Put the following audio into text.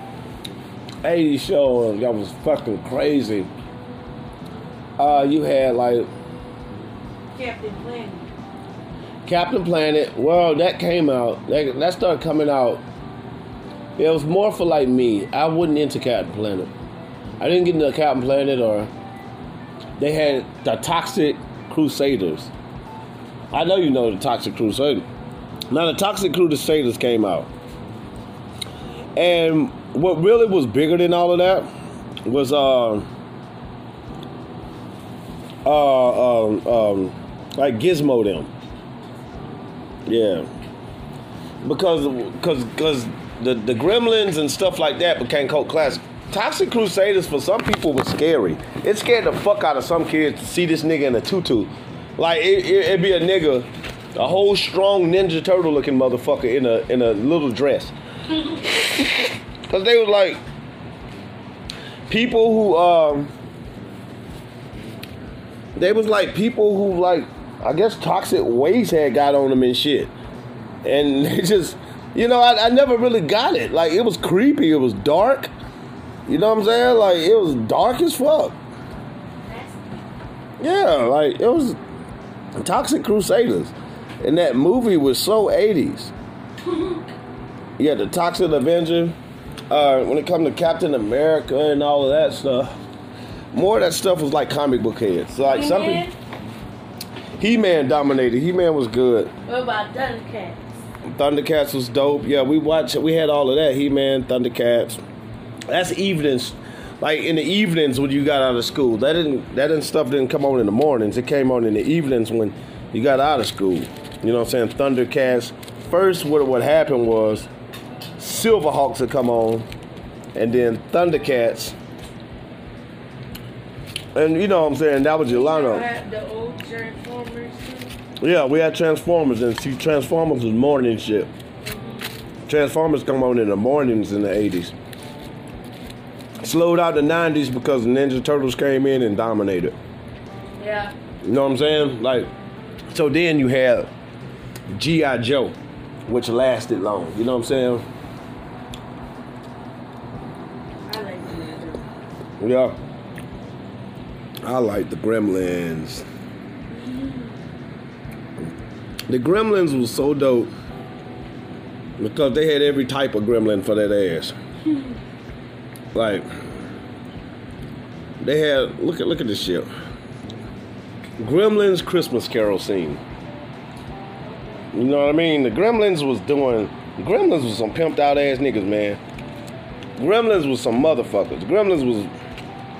80 show that was fucking crazy. Uh, you had like Captain Planet. Captain Planet. Well, that came out. That, that started coming out. It was more for like me. I wasn't into Captain Planet. I didn't get into Captain Planet or they had the Toxic Crusaders. I know you know the Toxic Crusaders. Now the Toxic Crusaders came out. And what really was bigger than all of that was uh uh um, um like Gizmo them. Yeah. Because because because the the Gremlins and stuff like that became cult classic. Toxic Crusaders for some people was scary. It scared the fuck out of some kids to see this nigga in a tutu. Like it, it, it'd be a nigga, a whole strong Ninja Turtle looking motherfucker in a in a little dress. Cause they was like people who um they was like people who like I guess toxic waste had got on them and shit. And they just you know, I, I never really got it. Like it was creepy, it was dark. You know what I'm saying? Like it was dark as fuck. Yeah, like it was Toxic Crusaders. And that movie was so 80s. Yeah, the Toxic Avenger. Uh, when it comes to Captain America and all of that stuff, more of that stuff was like comic book heads. Like something He Man dominated. He Man was good. What about Thundercats? Thundercats was dope. Yeah, we watched. We had all of that. He Man, Thundercats. That's evenings. Like in the evenings when you got out of school. That didn't. That didn't stuff didn't come on in the mornings. It came on in the evenings when you got out of school. You know what I'm saying? Thundercats. First, what what happened was Silverhawks would come on, and then Thundercats. And you know what I'm saying? That was your lineup. Had The old Transformers. Yeah, we had Transformers, and see, Transformers was morning shit. Mm-hmm. Transformers come on in the mornings in the 80s. Slowed out the 90s because the Ninja Turtles came in and dominated. Yeah. You know what I'm saying? Like, so then you had G.I. Joe, which lasted long. You know what I'm saying? I like Ninja. Yeah. I like the Gremlins. The Gremlins was so dope because they had every type of gremlin for that ass. like they had look at look at this shit. Gremlins Christmas Carol scene. You know what I mean? The Gremlins was doing Gremlins was some pimped out ass niggas, man. Gremlins was some motherfuckers. Gremlins was